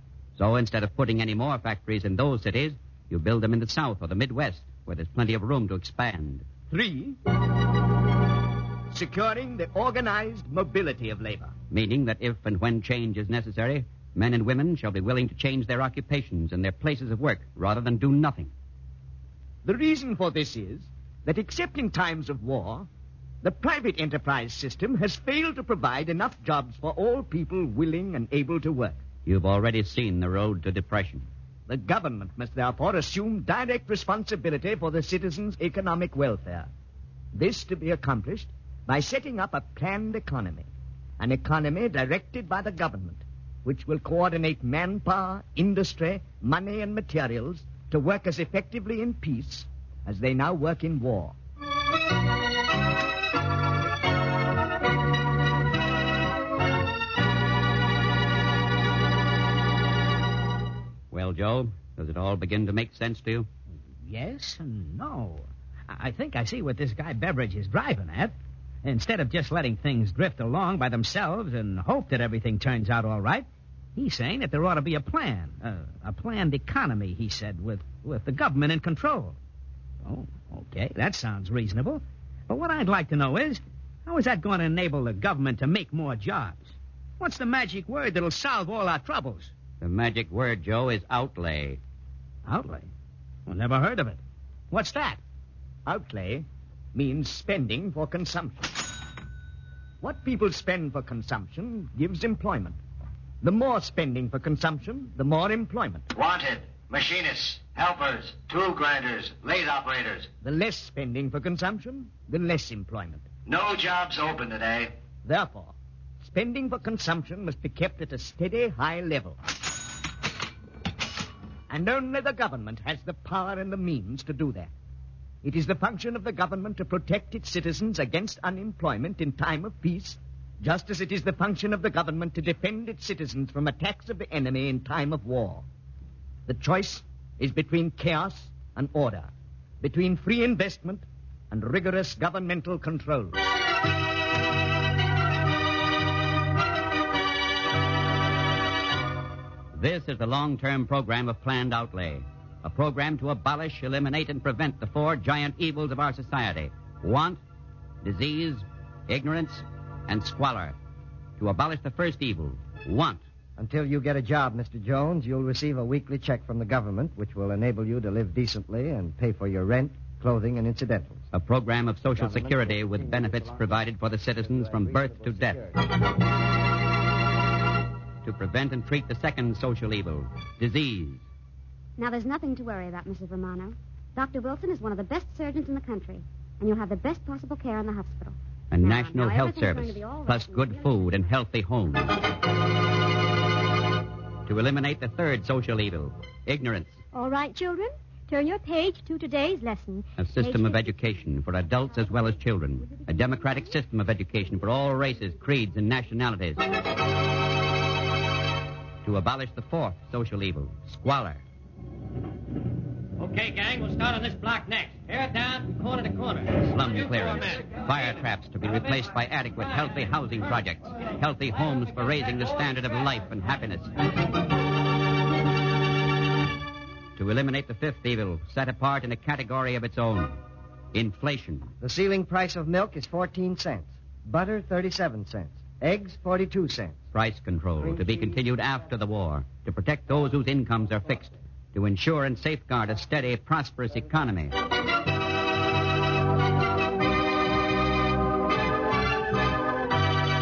So instead of putting any more factories in those cities, you build them in the South or the Midwest, where there's plenty of room to expand. Three, securing the organized mobility of labor. Meaning that if and when change is necessary, men and women shall be willing to change their occupations and their places of work rather than do nothing. The reason for this is that, except in times of war, the private enterprise system has failed to provide enough jobs for all people willing and able to work. You've already seen the road to depression. The government must therefore assume direct responsibility for the citizens' economic welfare. This to be accomplished by setting up a planned economy, an economy directed by the government, which will coordinate manpower, industry, money, and materials to work as effectively in peace as they now work in war. Well, Joe, does it all begin to make sense to you? Yes and no. I I think I see what this guy Beveridge is driving at. Instead of just letting things drift along by themselves and hope that everything turns out all right, he's saying that there ought to be a plan, uh, a planned economy, he said, with, with the government in control. Oh, okay, that sounds reasonable. But what I'd like to know is, how is that going to enable the government to make more jobs? What's the magic word that'll solve all our troubles? The magic word, Joe, is outlay. Outlay? Well, never heard of it. What's that? Outlay means spending for consumption. What people spend for consumption gives employment. The more spending for consumption, the more employment. Wanted. Machinists, helpers, tool grinders, lathe operators. The less spending for consumption, the less employment. No jobs open today. Therefore, spending for consumption must be kept at a steady, high level. And only the government has the power and the means to do that. It is the function of the government to protect its citizens against unemployment in time of peace, just as it is the function of the government to defend its citizens from attacks of the enemy in time of war. The choice is between chaos and order, between free investment and rigorous governmental control. This is the long term program of planned outlay. A program to abolish, eliminate, and prevent the four giant evils of our society want, disease, ignorance, and squalor. To abolish the first evil, want. Until you get a job, Mr. Jones, you'll receive a weekly check from the government, which will enable you to live decently and pay for your rent, clothing, and incidentals. A program of Social Security with benefits provided for the citizens from birth to death. To prevent and treat the second social evil, disease. Now, there's nothing to worry about, Mrs. Romano. Dr. Wilson is one of the best surgeons in the country, and you'll have the best possible care in the hospital. A Now, national now, health service, to plus right. good food and healthy homes. To eliminate the third social evil, ignorance. All right, children. Turn your page to today's lesson. A system of education for adults as well as children. A democratic system of education for all races, creeds, and nationalities. To abolish the fourth social evil, squalor. Okay, gang, we'll start on this block next. Tear it down from corner to corner. Slum clearance. Fire traps to be replaced by adequate, healthy housing projects. Healthy homes for raising the standard of life and happiness. To eliminate the fifth evil, set apart in a category of its own. Inflation. The ceiling price of milk is 14 cents, butter 37 cents, eggs 42 cents. Price control to be continued after the war. To protect those whose incomes are fixed. To ensure and safeguard a steady, prosperous economy.